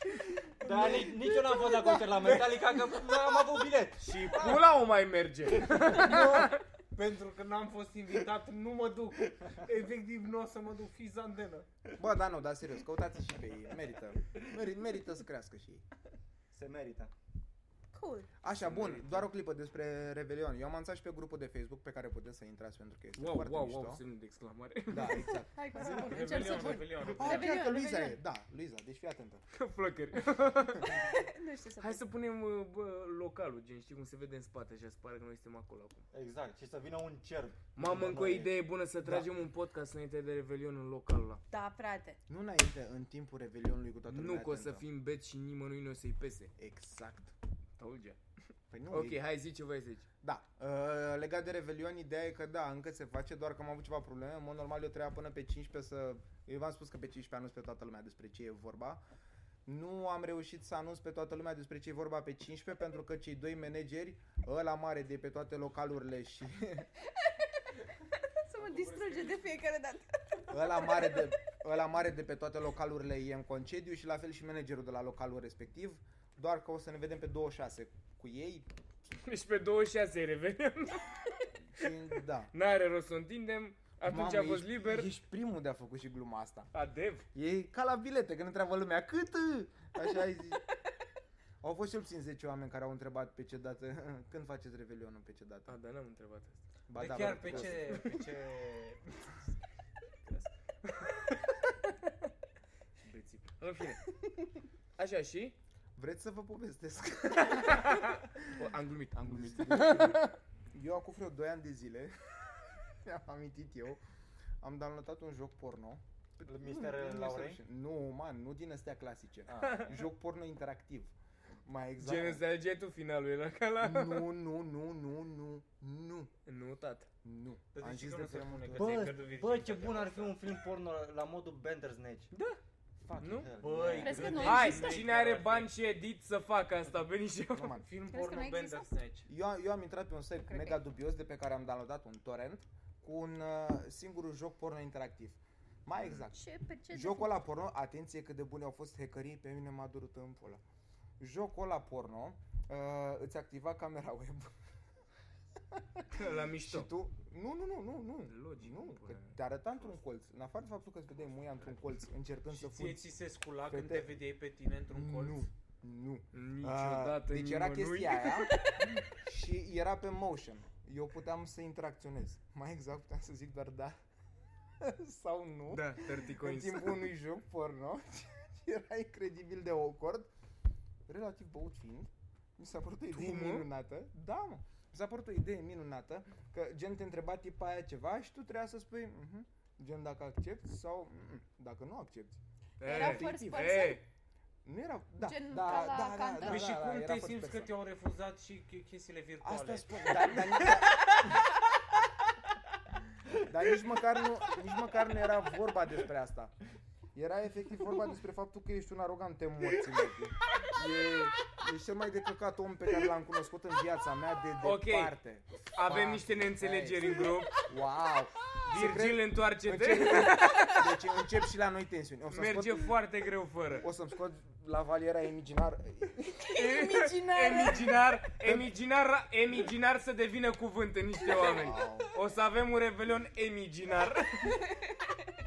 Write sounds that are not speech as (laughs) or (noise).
Dar nici, nici eu n-am fost la concert la Metallica, că am avut bilet. Și (laughs) pula o mai merge. pentru că n-am fost invitat, nu mă duc. Efectiv, nu o să mă duc, fiți antenă. Bă, da, nu, da, serios, căutați și pe ei, merită. Meri, merită să crească și ei. Se merită. Cool. Așa, bun, doar o clipă despre Revelion. Eu am anunțat și pe grupul de Facebook pe care puteți să intrați pentru că este Wow, foarte wow, mișto. wow, semnul de exclamare. (laughs) Da, exact. Hai că să bun. Încep să bun. Revelion. Ah, Revelion, chiar că Luiza e, Revelion. da, Luiza, deci fii atentă. Flăcări. Nu știu să Hai pun. să punem uh, bă, localul, gen, știi cum se vede în spate, așa, se pare că noi suntem acolo acum. Exact, și să vină un cerb. Da, Mamă, încă o Noi- idee bună să tragem un podcast înainte de Revelion în localul ăla. Da, frate. Nu înainte, în timpul Revelionului cu toată lumea Nu că o să atentă. fim beți și nimănui nu o să-i pese. Exact. Told ya. Păi nu, Ok, e- hai zi ce vrei să zici. Da, uh, legat de Revelion, ideea e că da, încă se face, doar că am avut ceva probleme. În mod normal eu trebuia până pe 15 să... Eu v-am spus că pe 15 anunț pe toată lumea despre ce e vorba. Nu am reușit să anunț pe toată lumea despre ce e vorba pe 15 pentru că cei doi manageri, ăla mare de pe toate localurile și (laughs) Să mă distruge de fiecare dată. ăla mare de, ăla mare de pe toate localurile e în concediu și la fel și managerul de la localul respectiv, doar că o să ne vedem pe 26 cu ei Deci pe 26 e Revelion. și da. N-are rost să o întindem. Atunci a fost ești, liber. Ești primul de a făcut și gluma asta. Adev. E ca la bilete, când întreabă lumea, cât? ă?" Așa ai zis. Au fost cel puțin 10 oameni care au întrebat pe ce dată, (laughs) când faceți Revelionul, pe ce dată. A, dar n-am întrebat asta. Ba de da, chiar bă, pe da. ce, pe ce... Bețiv. În fine. Așa și? Vreți să vă povestesc? O, am glumit, am glumit. (laughs) Eu acum vreo 2 ani de zile, (laughs) am amintit eu, am downloadat un joc porno. Mister Nu, Laurei? Nu, man, nu din astea clasice. Joc porno interactiv. Mai exact. Gen îți algeai tu finalul, era ca la... Nu, nu, nu, nu, nu, nu, Nu, tat. nu. Dar de Am ce zis că de nu se prea pune mult. că- ți-ai Bă, pierdut bă, ce virginitatea bun ar fi un film porno la modul Bandersnatch. Nu? Băi, Crezi că greu nu de- Hai, există? cine are bani și edit să facă asta, veni și eu. Nu, man. Film Crezi că porno nu există? Bandersnatch. Eu, eu am intrat pe un site Cred că mega e. dubios de pe care am downloadat un torrent cu un uh, singur joc porno interactiv. Mai exact. Ce, pe Hmm. ce Jocul ăla porno, atenție cât de bune au fost hackerii, pe mine m-a durut în pula. Jocul ăla porno uh, îți activa camera web (laughs) La și mișto. tu... Nu, nu, nu, nu, nu. Logic, Nu, bă. că te arăta într-un colț. În afară de faptul că îți vedeai muia într-un colț încercând să Și ție fugi. ți se scula când Fete. te vedeai pe tine într-un colț? Nu, nu. Niciodată deci era nimănui. chestia aia și era pe motion. Eu puteam să interacționez. Mai exact puteam să zic doar da (laughs) sau nu. Da, 30 în coins. timpul unui joc porno, (laughs) ce era incredibil de awkward, relativ băut fiind, mi s-a părut o idee mă? minunată. Da, mă. Mi s-a părut o idee minunată că gen te întreba tipa aia ceva și tu trebuia să spui "Mhm", gen dacă accepti sau "Mhm", dacă nu accepti. Era Ei, first ei, person? eh, Nu era, da, Gen da, ca la da, da, cantă? da, Păi da, și da, cum era te first simți person. că te-au refuzat și ch- chestiile virtuale? Asta spun, dar, dar, nici- dar nici, măcar nu, nici măcar nu era vorba despre asta. Era efectiv vorba despre faptul că ești un arogant, te morți în ochi. E, ești cel mai de căcat om pe care l-am cunoscut în viața mea de Ok. departe. Avem Pa, niște neînțelegeri în grup. Wow! Virgil Încep, întoarce-te. deci încep și la noi tensiuni. O să-mi scot, Merge foarte greu fără. o să-mi scot la valiera imiginar. Imaginare. Emiginar, emiginar, emiginar să devină cuvânt în niște oameni. Wow. O să avem un revelion emiginar.